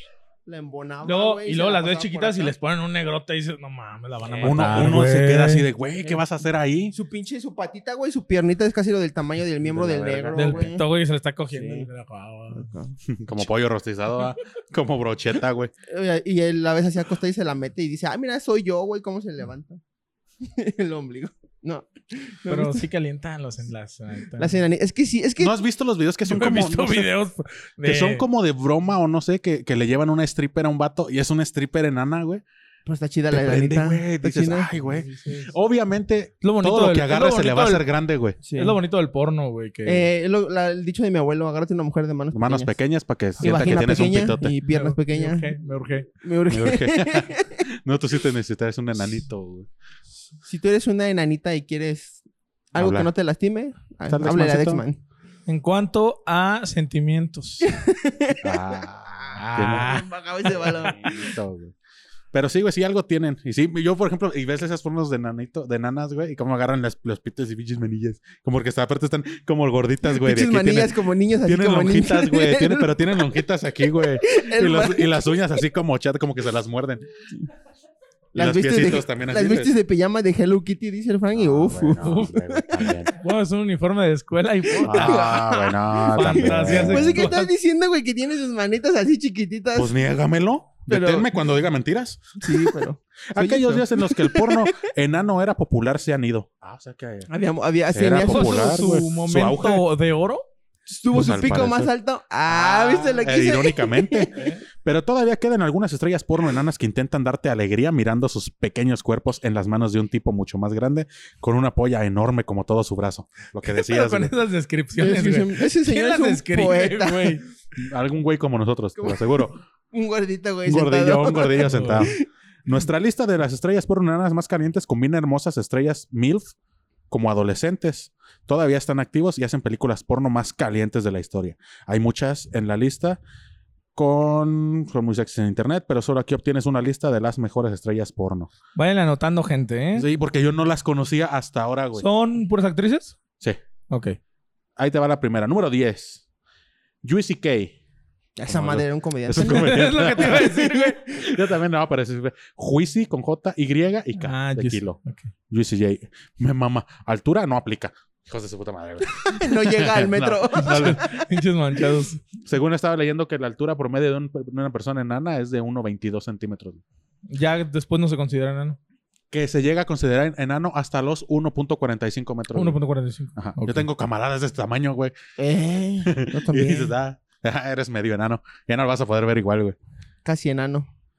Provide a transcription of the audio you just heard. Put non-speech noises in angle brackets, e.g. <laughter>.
la embonaba. Luego, Ah, güey, y se luego la las ves pasaba por chiquitas y acá. les ponen un negrote y dices, no mames, la van a Uno- matar. Ah, uno güey". se queda así de, güey, ¿qué vas a hacer ahí? Su pinche, su patita, güey, su piernita es casi lo del tamaño del miembro De la del verga. negro, Del güey. pito, güey, se le está cogiendo. Sí. Y dice, "Ah, güey". Como pollo rostizado, <laughs> ¿va? como brocheta, güey. Oye, Y él la vez así acosta y se la mete y dice, ah, mira, soy yo, güey, cómo se levanta. <laughs> El ombligo. No. ¿No Pero viste? sí calientan los enlaces. Las enani- Es que sí, es que... ¿No has visto los videos que son Nunca he como... visto no sé, videos de... Que son como de broma o no sé, que, que le llevan una stripper a un vato y es una stripper enana, güey. Pues está chida Te la prende, enanita. güey. Está Dices, chida. ay, güey. Sí, sí, sí. Obviamente, Es lo bonito todo lo del- que es lo agarre se le va a bonito hacer grande, güey. Sí. Es lo bonito del porno, güey, que... Eh, lo- la- el dicho de mi abuelo, agárrate una mujer de manos, Manos pequeñas para que Y sienta que vagina tienes un pequeña <laughs> pitote. y piernas Me- pequeñas. Me urge, me urge. Me Me urge. urge. <laughs> No, tú sí te necesitas un enanito, <laughs> güey. <laughs> si tú eres una enanita y quieres algo Habla. que no te lastime, a- ¿Está el háblale a Dexmancito? Dexman. En cuanto a <laughs> sentimientos. Ah, Bajaba <laughs> ese balón. tiene enanito, güey. Pero sí, güey, sí algo tienen. Y sí, yo, por ejemplo, y ves esas formas de nanito, de nanas, güey, y cómo agarran las, los pitos y bichis manillas. Como que está- aparte están como gorditas, güey. de Pinches aquí tienen- manillas como niños así Tienen como lonjitas, niños. güey. tienen- <laughs> pero tienen lonjitas aquí, güey. El Y, los- ma- y las uñas así como chat, como que se las muerden. Y las los vistes de, piecitos también las así. vistes de pijama de Hello Kitty, dice el Frank, y uf. Ah, bueno, uf. luego también. Bueno, es un uniforme de escuela y... Ah, <laughs> bueno, también. Fantasías de- <laughs> Pues es que sexual. estás diciendo, güey, que tiene sus manitas así chiquititas. Pues niégamelo. Pero- Deténme cuando diga mentiras. sí, <laughs> pero Soy Aquellos yo. días en los que el <laughs> porno enano era popular se han ido. Ah, o sea que. había, había así Era había su- ¿Eso es popular, su güey. Su momento auge. de oro? Tuvo Pues, su al pico parecer. más alto. Ah, ¿viste lo que Eh, hice? Irónicamente. Pero todavía quedan algunas estrellas porno enanas que intentan darte alegría mirando sus pequeños cuerpos en las manos de un tipo mucho más grande con una polla enorme como todo su brazo. Lo que Pero decías, con güey. esas descripciones, Ese- güey. Ese ¿Quién señor las es un describe, poeta. güey? algún güey como nosotros, te lo aseguro. <laughs> Un gordito, güey. Un gordillo, sentado. un <laughs> gordillo sentado. Nuestra lista de las estrellas porno enanas más calientes combina hermosas estrellas MILF como adolescentes. Todavía están activos y hacen películas porno más calientes de la historia. Hay muchas en la lista, con, con muy sexy en internet, pero solo aquí obtienes una lista de las mejores estrellas porno. Vayan anotando gente, ¿eh? Sí, porque yo no las conocía hasta ahora, güey. ¿Son puras actrices? Sí. Ok. Ahí te va la primera. Número 10. Juicy K. Esa Como madre yo. era un Es comediante. un comediante. <laughs> es lo que te iba a decir, güey. <laughs> Yo también no, pero es Juicy con J, Y y K. Ah, de yes. kilo. <laughs> Ok. Juicy J. Me mama. Altura no aplica. Hijos de su puta madre. güey. <laughs> no llega al metro. <laughs> No, no le- <laughs> Pinches manchados. <laughs> Según estaba leyendo que la altura promedio de, un- de una persona enana es de 1,22 centímetros. Ya después no se consideran enano. Que se llega a considerar enano hasta los 1.45 metros. 1.45. <laughs> Ajá. Ok. Yo tengo camaradas de este tamaño, güey. <laughs> Eh, yo Y dices, también. ah, eres medio enano. Ya no lo vas a poder ver igual, güey. Casi enano.